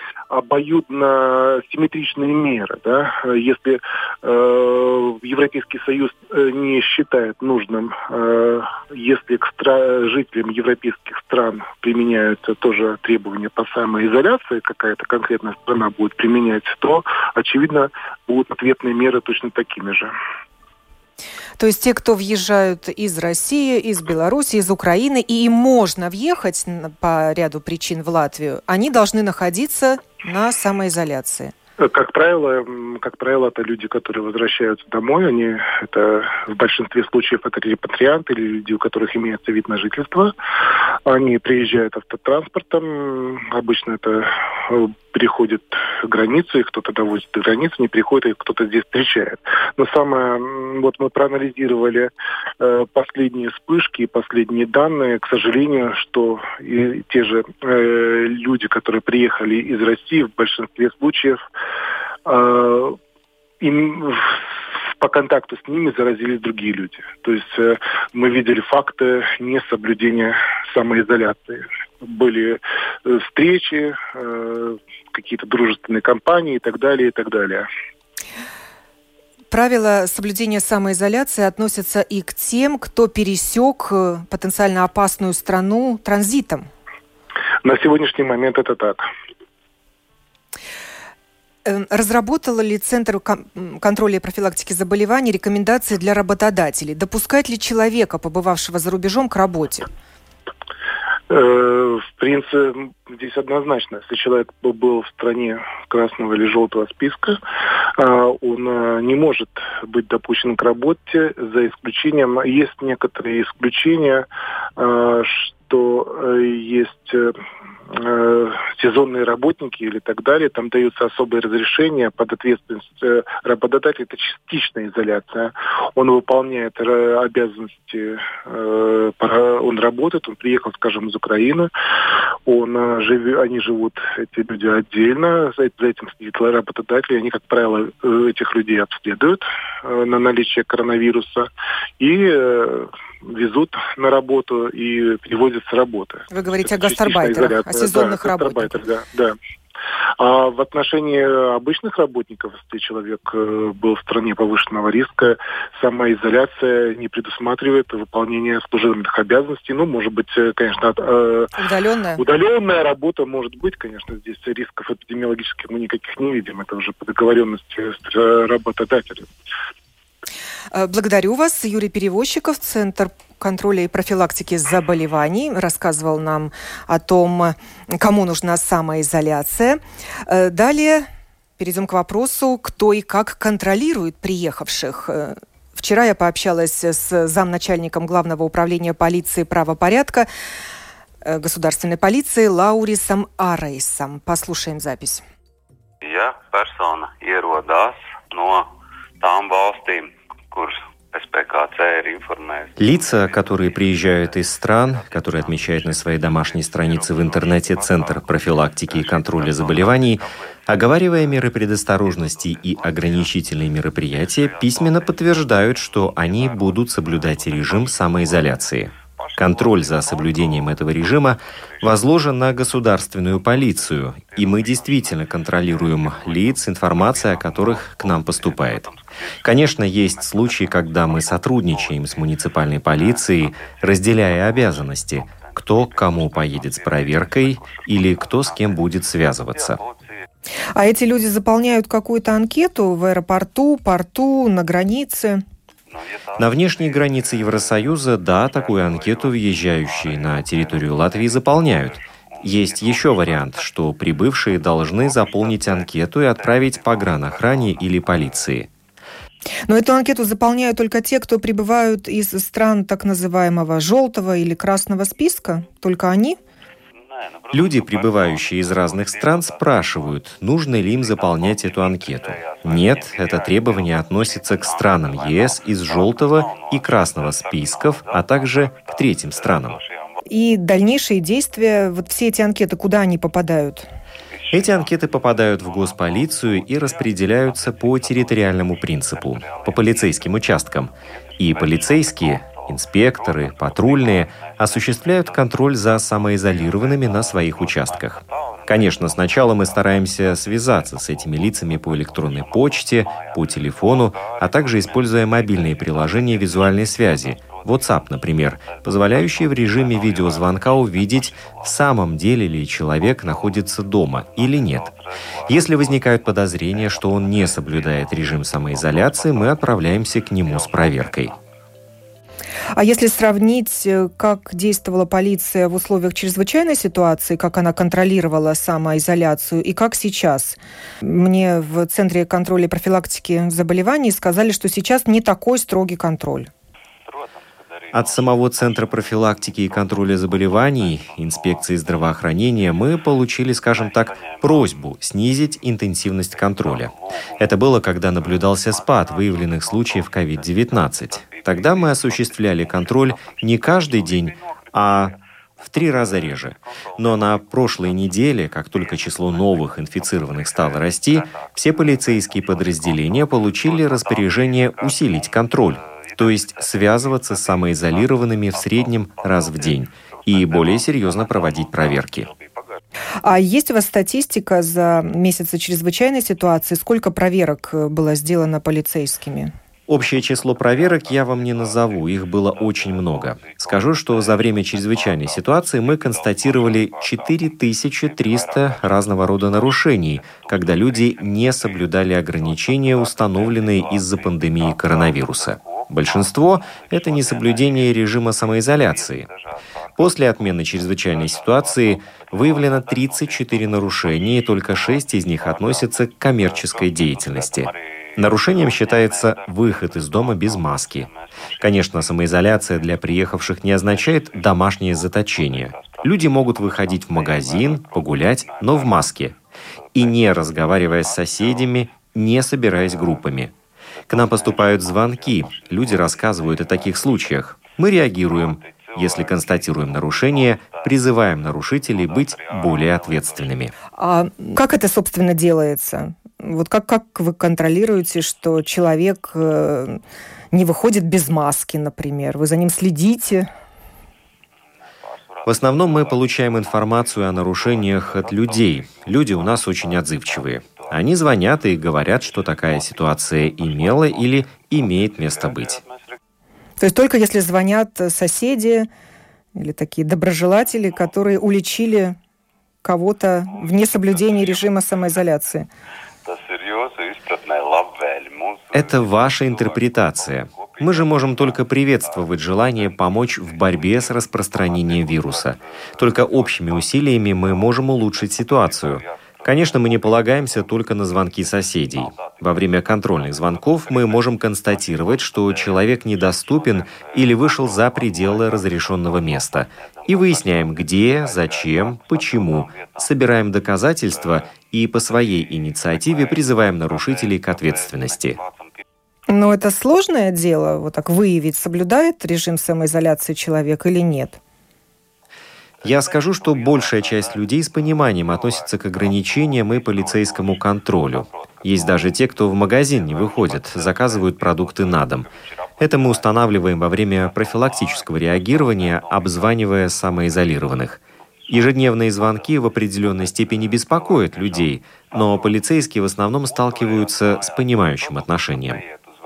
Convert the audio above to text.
обоюдно симметричная мера. Да? Если э, Европейский Союз э, не считает нужным, э, если к стра- жителям европейских стран применяются тоже требования по самоизоляции, какая-то конкретная страна будет применять, то, очевидно, будут ответные меры точно такими же. То есть те, кто въезжают из России, из Беларуси, из Украины, и им можно въехать по ряду причин в Латвию, они должны находиться на самоизоляции. Как правило, как правило, это люди, которые возвращаются домой. Они это в большинстве случаев это репатрианты или люди, у которых имеется вид на жительство. Они приезжают автотранспортом. Обычно это э, переходит границу, и кто-то довозит до границы, не приходит, и кто-то здесь встречает. Но самое, вот мы проанализировали э, последние вспышки и последние данные, к сожалению, что и те же э, люди, которые приехали из России, в большинстве случаев э, им по контакту с ними заразились другие люди. То есть э, мы видели факты несоблюдения самоизоляции. Были э, встречи, э, какие-то дружественные компании и так далее, и так далее. Правила соблюдения самоизоляции относятся и к тем, кто пересек э, потенциально опасную страну транзитом. На сегодняшний момент это так. Разработала ли Центр контроля и профилактики заболеваний рекомендации для работодателей? Допускать ли человека, побывавшего за рубежом, к работе? Э, в принципе, здесь однозначно. Если человек был в стране красного или желтого списка, а, он э, не может быть допущен к работе, за исключением... Есть некоторые исключения, э, что есть э, сезонные работники или так далее, там даются особые разрешения под ответственность э, работодателя. Это частичная изоляция. Он выполняет э, обязанности, он работает, он приехал, скажем, из Украины, он живет, они живут, эти люди отдельно, за, этим следит работодатель, они, как правило, этих людей обследуют на наличие коронавируса и везут на работу и перевозят с работы. Вы говорите о гастарбайтерах, о сезонных да, работниках. Да, да. А в отношении обычных работников, если человек э, был в стране повышенного риска, самоизоляция не предусматривает выполнение служебных обязанностей. Ну, может быть, э, конечно, э, удаленная. Удаленная работа может быть, конечно, здесь рисков эпидемиологических мы никаких не видим. Это уже по договоренности с работодателем. Э, благодарю вас. Юрий Перевозчиков, Центр контроля и профилактики заболеваний, рассказывал нам о том, кому нужна самоизоляция. Э, далее перейдем к вопросу, кто и как контролирует приехавших. Э, вчера я пообщалась с замначальником Главного управления полиции правопорядка государственной полиции Лаурисом Арейсом. Послушаем запись. Ja persona ierodās no tām valstīm, Лица, которые приезжают из стран, которые отмечают на своей домашней странице в интернете Центр профилактики и контроля заболеваний, оговаривая меры предосторожности и ограничительные мероприятия, письменно подтверждают, что они будут соблюдать режим самоизоляции. Контроль за соблюдением этого режима возложен на государственную полицию, и мы действительно контролируем лиц, информация о которых к нам поступает. Конечно, есть случаи, когда мы сотрудничаем с муниципальной полицией, разделяя обязанности, кто к кому поедет с проверкой или кто с кем будет связываться. А эти люди заполняют какую-то анкету в аэропорту, порту, на границе? На внешней границе Евросоюза, да, такую анкету въезжающие на территорию Латвии заполняют. Есть еще вариант, что прибывшие должны заполнить анкету и отправить погранохране или полиции. Но эту анкету заполняют только те, кто прибывают из стран так называемого желтого или красного списка? Только они? Люди, прибывающие из разных стран, спрашивают, нужно ли им заполнять эту анкету. Нет, это требование относится к странам ЕС из желтого и красного списков, а также к третьим странам. И дальнейшие действия, вот все эти анкеты, куда они попадают? Эти анкеты попадают в госполицию и распределяются по территориальному принципу, по полицейским участкам. И полицейские Инспекторы, патрульные осуществляют контроль за самоизолированными на своих участках. Конечно, сначала мы стараемся связаться с этими лицами по электронной почте, по телефону, а также используя мобильные приложения визуальной связи, WhatsApp, например, позволяющие в режиме видеозвонка увидеть, в самом деле ли человек находится дома или нет. Если возникают подозрения, что он не соблюдает режим самоизоляции, мы отправляемся к нему с проверкой. А если сравнить, э, как действовала полиция в условиях чрезвычайной ситуации, как она контролировала самоизоляцию и как сейчас? Мне в Центре контроля и профилактики заболеваний сказали, что сейчас не такой строгий контроль. От самого Центра профилактики и контроля заболеваний, инспекции здравоохранения, мы получили, скажем так, просьбу снизить интенсивность контроля. Это было, когда наблюдался спад выявленных случаев COVID-19. Тогда мы осуществляли контроль не каждый день, а в три раза реже. Но на прошлой неделе, как только число новых инфицированных стало расти, все полицейские подразделения получили распоряжение усилить контроль, то есть связываться с самоизолированными в среднем раз в день и более серьезно проводить проверки. А есть у вас статистика за месяцы чрезвычайной ситуации? Сколько проверок было сделано полицейскими? Общее число проверок я вам не назову, их было очень много. Скажу, что за время чрезвычайной ситуации мы констатировали 4300 разного рода нарушений, когда люди не соблюдали ограничения, установленные из-за пандемии коронавируса. Большинство – это несоблюдение режима самоизоляции. После отмены чрезвычайной ситуации выявлено 34 нарушения, и только 6 из них относятся к коммерческой деятельности. Нарушением считается выход из дома без маски. Конечно, самоизоляция для приехавших не означает домашнее заточение. Люди могут выходить в магазин, погулять, но в маске. И не разговаривая с соседями, не собираясь группами. К нам поступают звонки, люди рассказывают о таких случаях. Мы реагируем. Если констатируем нарушение, призываем нарушителей быть более ответственными. А как это, собственно, делается? Вот как, как вы контролируете, что человек э, не выходит без маски, например? Вы за ним следите? В основном мы получаем информацию о нарушениях от людей. Люди у нас очень отзывчивые. Они звонят и говорят, что такая ситуация имела или имеет место быть. То есть только если звонят соседи или такие доброжелатели, которые уличили кого-то в несоблюдении режима самоизоляции. Это ваша интерпретация. Мы же можем только приветствовать желание помочь в борьбе с распространением вируса. Только общими усилиями мы можем улучшить ситуацию. Конечно, мы не полагаемся только на звонки соседей. Во время контрольных звонков мы можем констатировать, что человек недоступен или вышел за пределы разрешенного места. И выясняем, где, зачем, почему. Собираем доказательства и по своей инициативе призываем нарушителей к ответственности. Но это сложное дело, вот так выявить, соблюдает режим самоизоляции человек или нет? Я скажу, что большая часть людей с пониманием относится к ограничениям и полицейскому контролю. Есть даже те, кто в магазин не выходит, заказывают продукты на дом. Это мы устанавливаем во время профилактического реагирования, обзванивая самоизолированных. Ежедневные звонки в определенной степени беспокоят людей, но полицейские в основном сталкиваются с понимающим отношением.